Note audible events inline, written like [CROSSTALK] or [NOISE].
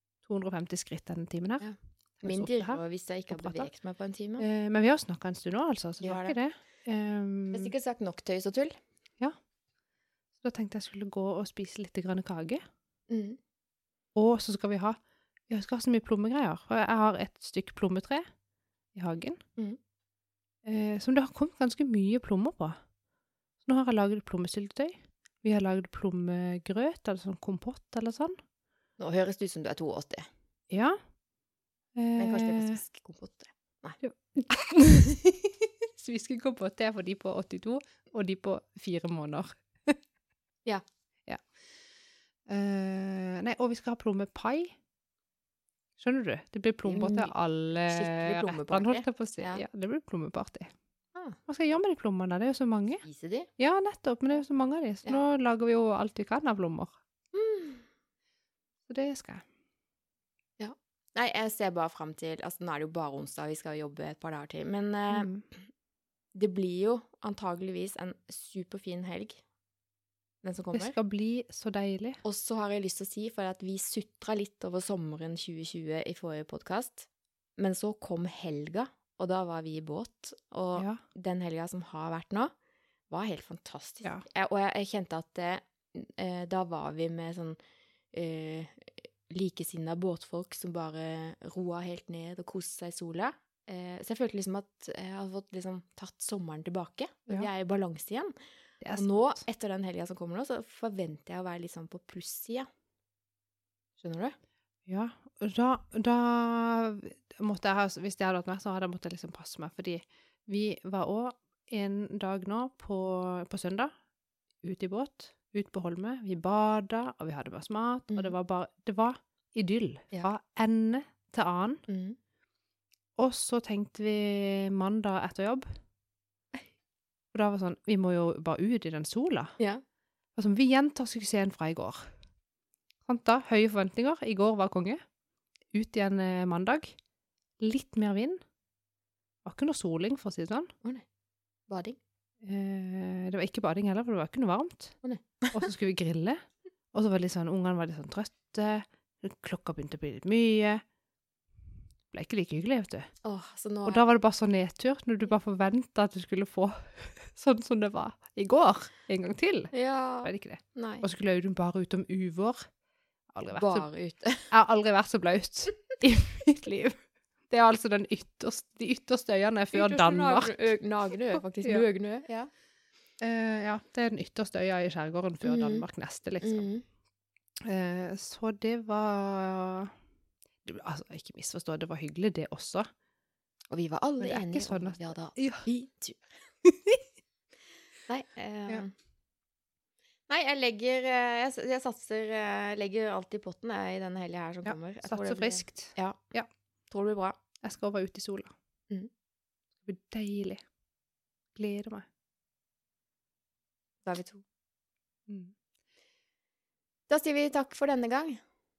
250 skritt denne timen her. Ja. Min dirrer hvis jeg ikke har beveget meg på en time. Eh, men vi har snakka en stund nå, altså, så det var ikke det. Um, Jeg har sikkert sagt nok tøys og tull. ja da tenkte jeg skulle gå og spise litt grann kake. Mm. Og så skal vi ha Vi skal ha så mye plommegreier. For jeg har et stykk plommetre i hagen mm. eh, som det har kommet ganske mye plommer på. Så nå har jeg laget plommesyltetøy. Vi har laget plommegrøt, eller sånn kompott eller sånn. Nå høres det ut som du er 82. Ja. Men kanskje det er [LAUGHS] Eh, skulle gå det te for de på 82 og de på fire måneder. [LAUGHS] Ja. ja. Uh, nei, og vi skal ha plommepai. Skjønner du? Det blir plommer til alle rettene, holdt jeg på å si. Ja. Ja. det blir plommeparty. Ah. Hva skal jeg gjøre med de plommene? Det er jo så mange. Spiser de? Ja, nettopp, men det er jo så mange av de. Så Ja. nå lager vi jo alt vi kan av plommer. Mm. Så det skal jeg. Nei, jeg ser bare fram til Altså, nå er det jo bare onsdag, vi skal jobbe et par dager til. Men eh, Mm. Det blir jo antageligvis en superfin helg, den som kommer. Det skal bli så deilig. Og så har jeg lyst til å si, for at vi sutra litt over sommeren 2020 i forrige podkast, men så kom helga, og da var vi i båt. Og Ja. den helga som har vært nå, var helt fantastisk. Ja. Jeg, og jeg, jeg kjente at det, eh, da var vi med sånn eh, likesinna båtfolk som bare roa helt ned og koste seg i sola. Eh, så jeg følte liksom at jeg hadde fått liksom tatt sommeren tilbake. Ja. Vi er i balanse igjen. Og nå, etter den helga som kommer nå, så forventer jeg å være litt sånn på plussida. Skjønner du? Ja, da, da måtte jeg ha, hvis jeg hadde vært med, så hadde jeg måttet liksom passe meg, fordi vi var også en dag nå på, på søndag, ute i båt, ute på Holme, vi bada, og vi hadde med oss mat, og det Mhm. var bare, det var idyll, Ja. fra ende til annen. Mm. Og så tenkte vi mandag etter jobb, og da var det sånn, vi må jo bare ut i den sola. Ja. Altså, vi gjentar suksessen fra i går. Sant da? Høye forventninger. I går var konge. Ut igjen eh, mandag. Litt mer vind. Det Var ikke noe soling, for å si det sånn. Å nei. Bading. Eh, det var ikke bading heller, for det var ikke noe varmt. Å nei. og så skulle vi grille. Og så var det litt sånn, ungene var litt sånn trøtte. Klokka begynte å bli litt mye. Ble ikke like hyggelig, vet du. Åh, så nå Og da var det bare så nedtur, når du bare forventa at du skulle få [LAUGHS] sånn som det var i går, en gang til. Ja. Ble det ikke det. Nei. Og så skulle Audun bare ut om uvår. Aldri vært så, Bare ute. [LAUGHS] jeg har aldri vært så blaut i mitt liv. Det er altså den ytterste, de ytterste øyene før Danmark. Nagnø, faktisk. [LAUGHS] Ja. Nøgne. Ja. Uh, ja, det er den ytterste øya i skjærgården før mm. Danmark neste, liksom. Mm. Uh, så det var Altså, ikke misforstå, det var hyggelig, det også. Og vi var alle enige sånn at- vi hadde hatt [LAUGHS] Ja. tur. Nei, eh, Ja. Nei, jeg legger eh, Jeg, jeg satser jeg Legger alt i potten jeg, i denne helga her som Ja, kommer. Jeg satser blir- friskt. Ja. Ja. Tror det blir bra. Jeg skal over ut i sola. Mm. Det blir deilig. Gleder meg. Da er vi to. Mm. Da sier vi takk for denne gang.